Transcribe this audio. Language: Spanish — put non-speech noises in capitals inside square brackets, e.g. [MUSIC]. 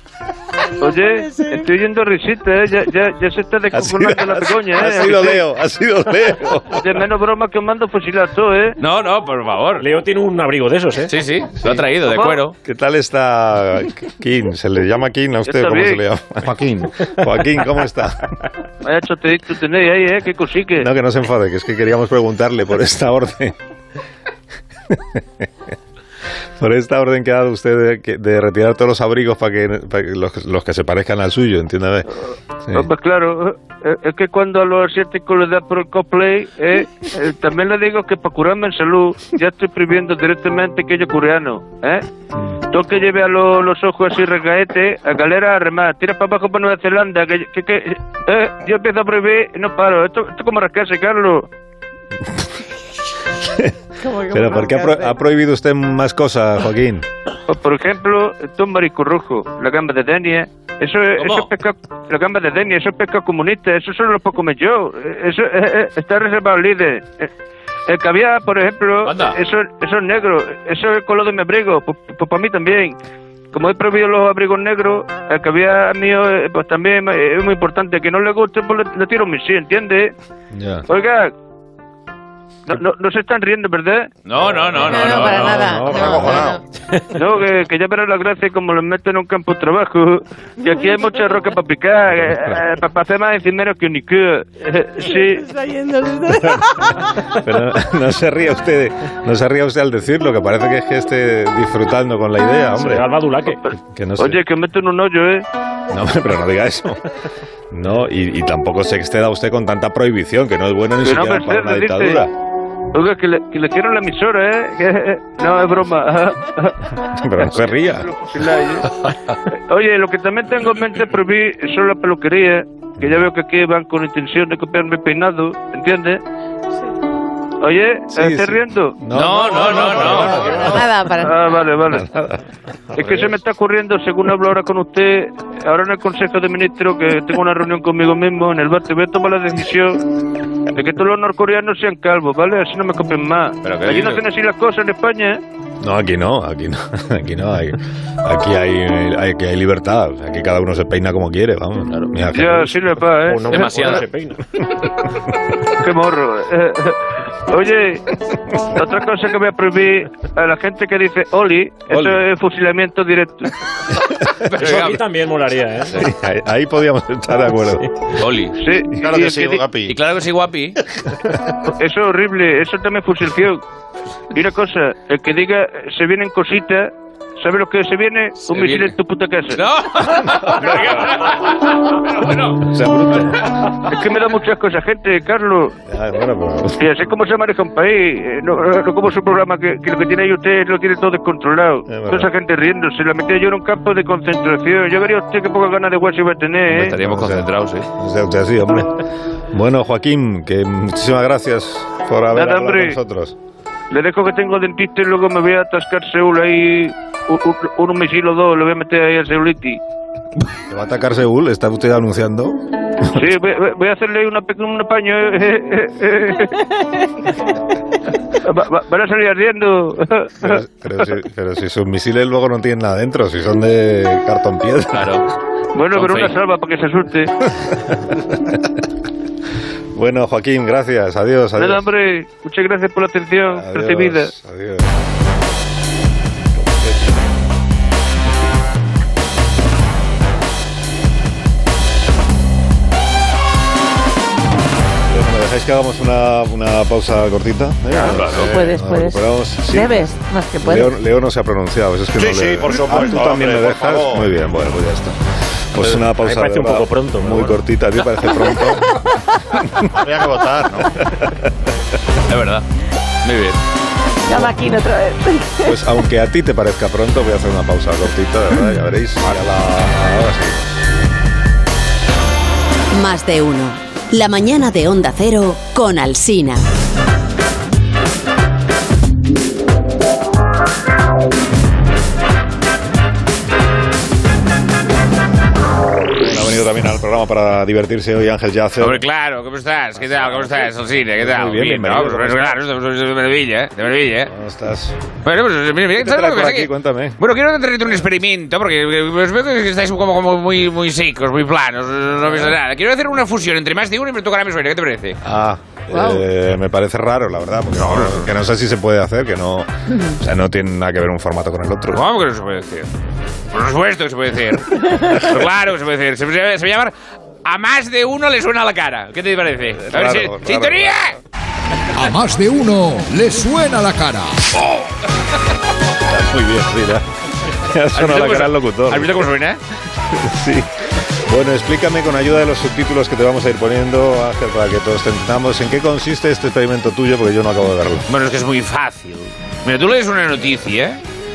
Oye, estoy oyendo risitas, ¿eh? ya, ya, ya se está Ha sido, [LAUGHS] descojonando la vergüenza, ha ¿eh? sido Leo, ha sido Leo. [LAUGHS] De Este, menos broma que mando fusilar todo, ¿eh? No, no, por favor. Leo tiene un abrigo de esos, ¿eh? Sí, sí, lo ha traído de ¿Cómo? cuero. ¿Qué tal está Kim? ¿Se le llama Kim a usted? Está ¿Cómo se bien. le llama? Joaquín. Joaquín, ¿cómo está? Vaya choteito tenéis ahí, ¿eh? Qué cosique. No, que no se enfade, que es que queríamos preguntarle por esta orden. Por esta orden que ha dado usted de, que- de retirar todos los abrigos para que, para que los, los que se parezcan al suyo, entiéndame. Sí. No, pues claro, eh, es que cuando a los asiáticos les da por el cosplay, eh, eh, también les digo que para curarme en salud, ya estoy prohibiendo directamente aquello coreano, ¿eh? Tú que lleve a lo- los ojos así regaete, a galera a remar, tira para abajo para Nueva Zelanda, que, que, que- eh, yo empiezo a prohibir y no paro. Esto, esto es como rascarse, Carlos. Pero ¿por qué ha, pro- ha prohibido usted más cosas, Joaquín? Pues, por ejemplo, esto es un marisco rojo, la gamba de Denia. Eso, es- ¿Cómo? eso es pescado, la gamba de Denia, eso es pescado comunista, eso solo lo puedo comer yo. Eso eh, eh, está reservado al líder. Eh, El caviar, por ejemplo, eh, Anda. eso, eso es negro, eso es el color de mi abrigo, pues, pues para mí también. Como he prohibido los abrigos negros, el caviar mío eh, pues también eh, es muy importante. Que no le guste, pues le, le tiro mi sí, ¿entiendes? Ya. Oiga, no, no, no se están riendo, ¿verdad? No, no, no, no. No, no, para nada. no, No, para no, nada. no. No, que, que ya verás la gracia como los meten en un campo de trabajo. Que aquí hay mucha roca para picar, eh, para hacer más encimeros que unicur. Eh, sí, Se está yendo, se está- Pero no, no se ría usted, no se ría usted al decirlo, que parece que es que esté disfrutando con la idea, hombre. Alba Dulaque. Que no sé. Ah, oye, que meten un hoyo, ¿eh? No, hombre, pero no diga eso. No, y, y tampoco se exceda usted con tanta prohibición, que no es bueno ni Que no siquiera me para una excedo, dice. dictadura. Oiga, que le, que le quiero la emisora, ¿eh? Que- no, es broma. [LAUGHS] [LAUGHS] Pero no se ría. eh. Oye, lo que también tengo en mente es prohibir son las peluquerías, que ya veo que aquí van con intención de copiarme el peinado, ¿entiendes? Oye, Sí, ¿estás sí. riendo? No, no, no, no. Para nada, para nada. Ah, vale, vale. Es que se me está ocurriendo, según hablo ahora con usted, ahora en el Consejo de Ministros, que tengo una reunión conmigo mismo en el bar, te voy a tomar la decisión de que todos los norcoreanos sean calvos, ¿vale? Así no me copen más. Pero que Allí no dice- hacen así las cosas en España, ¿eh? No, aquí no, aquí no, [LAUGHS] aquí no. Hay, aquí, hay, hay- aquí hay libertad. Aquí cada uno se peina como quiere, vamos. Mira, que- Ya, sí le pasa, ¿eh? O no, Demasiado. o no se peina. Qué morro. [LAUGHS] eh. Oye, otra cosa que voy a prohibir a la gente que dice Oli, eso Oli. es fusilamiento directo. Eso [LAUGHS] a mí también molaría, ¿eh? ahí, ahí podíamos estar de acuerdo. Oli. Sí, Claro y que el sí, di- Gapi. Y claro que sí, guapi. Eso es horrible, eso también es fusilción. Y una cosa, el que diga se vienen cositas, ¿sabes lo que se viene? Un misil viene. en tu puta casa. No. Pero bueno. O sea, bruto. Es que me da muchas cosas, gente, Carlos. Ya, bueno, pues, pero- Y así como se maneja un país, eh, no, no como su programa, que, que lo que tiene ahí usted lo tiene todo descontrolado. verdad. Toda esa gente riéndose, la metía yo en un campo de concentración. Ya vería usted qué pocas ganas de guas iba a tener, ¿eh? Estaríamos concentrados, ¿eh? o sea, usted así, hombre. Bueno, Joaquín, que muchísimas gracias por haber hablado Nada, con hombre. nosotros. Le dejo que tengo dentista y luego me voy a atascar Seúl ahí, un, un, un misil o dos, le voy a meter ahí al Seuliti. ¿Le va a atacar Seúl? ¿Está usted anunciando? Sí, voy, voy- voy a hacerle una, pe- un paño. eh, eh, eh, [LAUGHS] eh. Va- va- van a salir ardiendo. Pero, Pues, pero si, pero si sus misiles luego no tienen nada dentro, si son de cartón piedra. Claro. Bueno, pero Son una fake. salva para que se asuste. Bueno, Joaquín, gracias. Adiós, adiós. Nada, hombre, muchas gracias por la atención Adiós, recibida. Adiós. Yo no me dejéis ¿Dejáis que hagamos una, una pausa cortita? ¿Eh? Eh, Puedes, nos puedes. recuperamos. Sí. Debes, más que puedes. Leo, Leo no se ha pronunciado, es que Sí, no le- sí, por Ah, supuesto, ¿Tú también hombre, le por dejas? favor. Muy bien, bueno, pues ya está. Pues una pausa. parece de un verdad, poco pronto, pero Muy bueno. cortita, a mí me parece pronto. Habría que votar, ¿no? Es verdad. Muy bien. La máquina otra vez. Pues aunque a ti te parezca pronto, voy a hacer una pausa cortita, de ¿verdad? Ya veréis. Ahora la- ahora sí. Más de uno. La mañana de Onda Cero con Alsina. Ha venido también al programa para divertirse hoy Ángel Yace. Hombre, claro, ¿cómo estás? ¿Qué tal? ¿Cómo estás, Alcine? ¿Qué tal? Ah, Muy bien, bienvenido, ¿no? ¿cómo Pues, claro, estamos de maravilla, ¿eh? De maravilla, ¿eh? ¿Cómo estás? Bueno, pues mira, mira, ¿Qué te ¿sabes lo que traes por pasa? aquí? Que- Cuéntame. Bueno, quiero hacerte un experimento, porque eh, os veo que estáis como, como muy, muy secos, muy planos, no no veis nada. Quiero hacer una fusión entre más de uno y me tocará mi suegra, ¿qué te parece? Ah, eh, me parece raro, la verdad, porque no, que no sé si se puede hacer, que no, o sea, no tiene nada que ver un formato con el otro. ¿Cómo Pues que no se puede decir? Por supuesto que se puede decir. Pero claro que se puede decir. Se, se, se va a llamar A más de uno le suena la cara. ¿Qué te parece? A ver Raro, si- raro, ¡Sintonía! A más de uno le suena la cara. Muy bien, [LAUGHS] mira. ¿Has Ya visto suena la cómo cara su- al locutor. ¿Has visto cómo suena? [LAUGHS] Sí. Bueno, explícame con ayuda de los subtítulos que te vamos a ir poniendo, Ángel, para que todos te entendamos en qué consiste este experimento tuyo, porque yo no acabo de verlo. Bueno, es que es muy fácil. Mira, tú lees una noticia